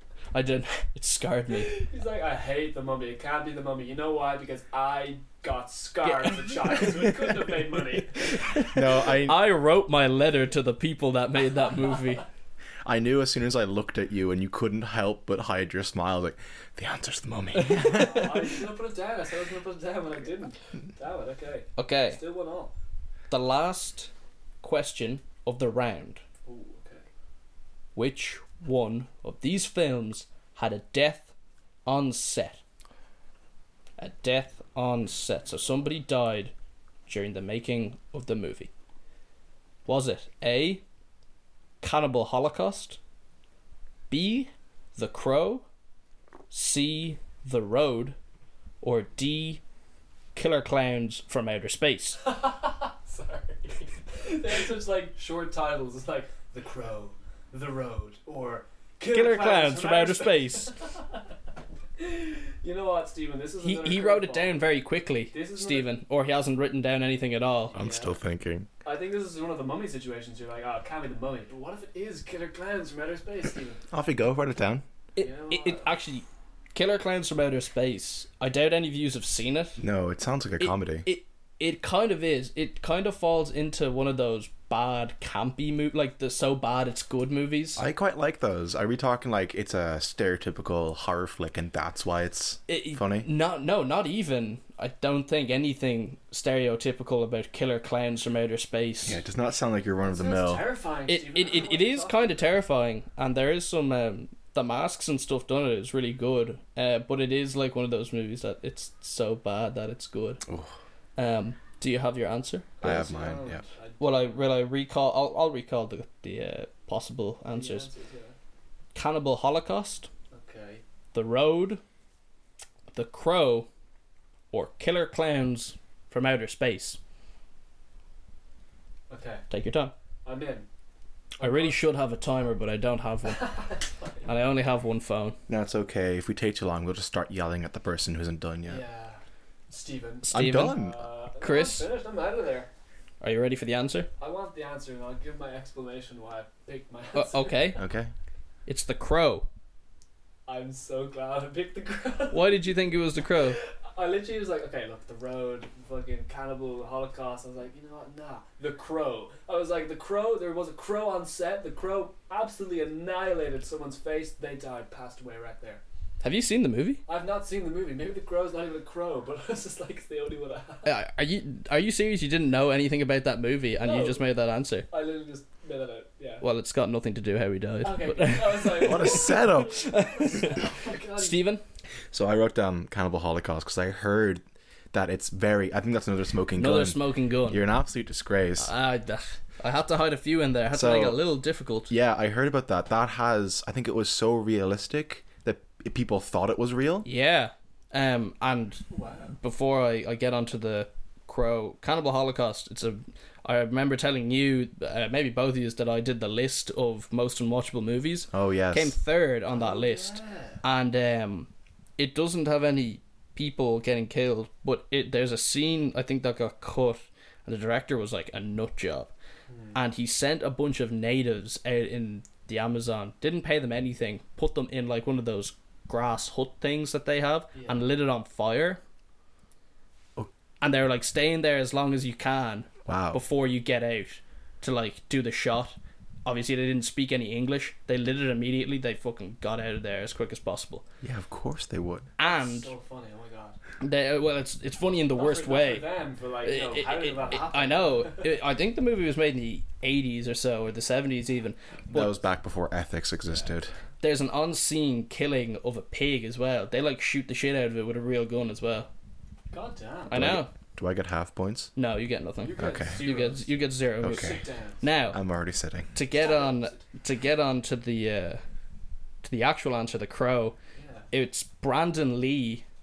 I didn't. It scarred me. He's like, I hate the mummy. It can't be the mummy. You know why? Because I got scarred as a child, so it couldn't have made money. No, I I wrote my letter to the people that made that movie. I knew as soon as I looked at you and you couldn't help but hide your smile. I was like, the answer's the mummy. Oh, I should have put it down. I said I was going to put it down, and I didn't. Damn it. Okay. Okay, Still one all. the last question of the round. Ooh, okay. Which one of these films had a death on set? A death on set. So somebody died during the making of the movie. Was it A. Cannibal Holocaust? B. The Crow? C. The Road? Or D. Killer Clowns from Outer Space? Sorry. they have such like short titles. It's like The Crow, The Road, or Killer, Killer Clowns from Outer Space. Space. You know what, Stephen? This is He, another he wrote it curveball. down very quickly, This Oh. is Stephen, or he hasn't written down anything at all. I'm Yeah. still thinking. I think this is one of the mummy situations. You're like, oh, it can't be the mummy. But what if it is Killer Clowns from Outer Space, Stephen? Off you go, write it down. It, You know it, it what? actually, Killer Clowns from Outer Space. I doubt any of yous have seen it. No, it sounds like a It- comedy. It it kind of is. It kind of falls into one of those bad campy movies, like the so bad it's good movies. I quite like those. Are we talking like it's a stereotypical horror flick and that's why it's It- it- funny? Not no, not even. I don't think anything stereotypical about Killer Clowns from Outer Space. Yeah, it does not sound like you're run of the Sounds mill. terrifying. it Stephen. it, How it, am it I is talking? kind of terrifying and there is some um, the masks and stuff done in it is really good uh, but it is like one of those movies that it's so bad that it's good Ooh. um, do you have your answer I have Yes, mine, no, yeah. I- well i will i recall i'll, I'll recall the, the uh, possible the answers yeah. cannibal holocaust Okay. the road the crow or killer clowns from outer space Okay. take your time I'm in. i really should have a timer but i don't have one and i only have one phone No, it's okay. If we take too long, we'll just start yelling at the person who isn't done Yeah. yet. Stephen. I'm Steven, done. Uh, no, Chris? I'm finished. I'm out of there. are you ready for the answer I want the answer, and I'll give my explanation why I picked my answer. Uh, okay. Okay. It's the crow. I'm so glad I picked the crow. Why did you think it was the crow? I literally was like, okay, look, the road, fucking cannibal, Holocaust. I was like, you know what? Nah, the crow. I was like, the crow. There was a crow on set. The crow absolutely annihilated someone's face. They died, passed away right there. Have you seen the movie? I've not seen the movie. Maybe the crow's not even a crow, but I was just like, it's the only one I have. Uh, Are you are you serious? You didn't know anything about that movie and you No. just made that answer. I literally just made that out. Yeah. Well, it's got nothing to do how he died. Okay. But- uh, I was like, What a setup. oh my God. Stephen, So I wrote down Cannibal Holocaust because I heard that it's very. I think that's another smoking another gun. smoking gun. Uh, You're an absolute disgrace. I, I had to hide a few in there. I had So- to make it a little difficult. yeah, I heard about that. That has. I think it was so realistic that people thought it was real. Yeah. Um. And Wow. before I, I get onto the crow cannibal holocaust it's a i remember telling you uh, maybe both of you that i did the list of most unwatchable movies Oh yes. came third on that list and um, it doesn't have any people getting killed, but it there's a scene I think that got cut, and the director was like a nut job, and he sent a bunch of natives out in the Amazon, didn't pay them anything, put them in like one of those grass hut things that they have, Yeah. and lit it on fire. and they're like staying there as long as you can Wow. before you get out to like do the shot. Obviously, they didn't speak any English. They lit it immediately. They fucking got out of there as quick as possible. Yeah, of course they would. And so funny. Oh my god. they, well, it's it's funny in the Not worst for, not way. For them, but like, It- no, it- how did it- that it- happen? I know. It- I think the movie was made in the 80s or so, or the 70s even. But that was back before ethics existed. there's an unseen killing of a pig as well. They like shoot the shit out of it with a real gun as well. God damn. I know. Do I get half points? No, you get nothing. You get Okay. zero. You get you get zero. Okay. Sit Um, down. Now I'm already sitting. to get uh, on to get on to the uh, to the actual answer, the crow. Yeah. It's Brandon Lee,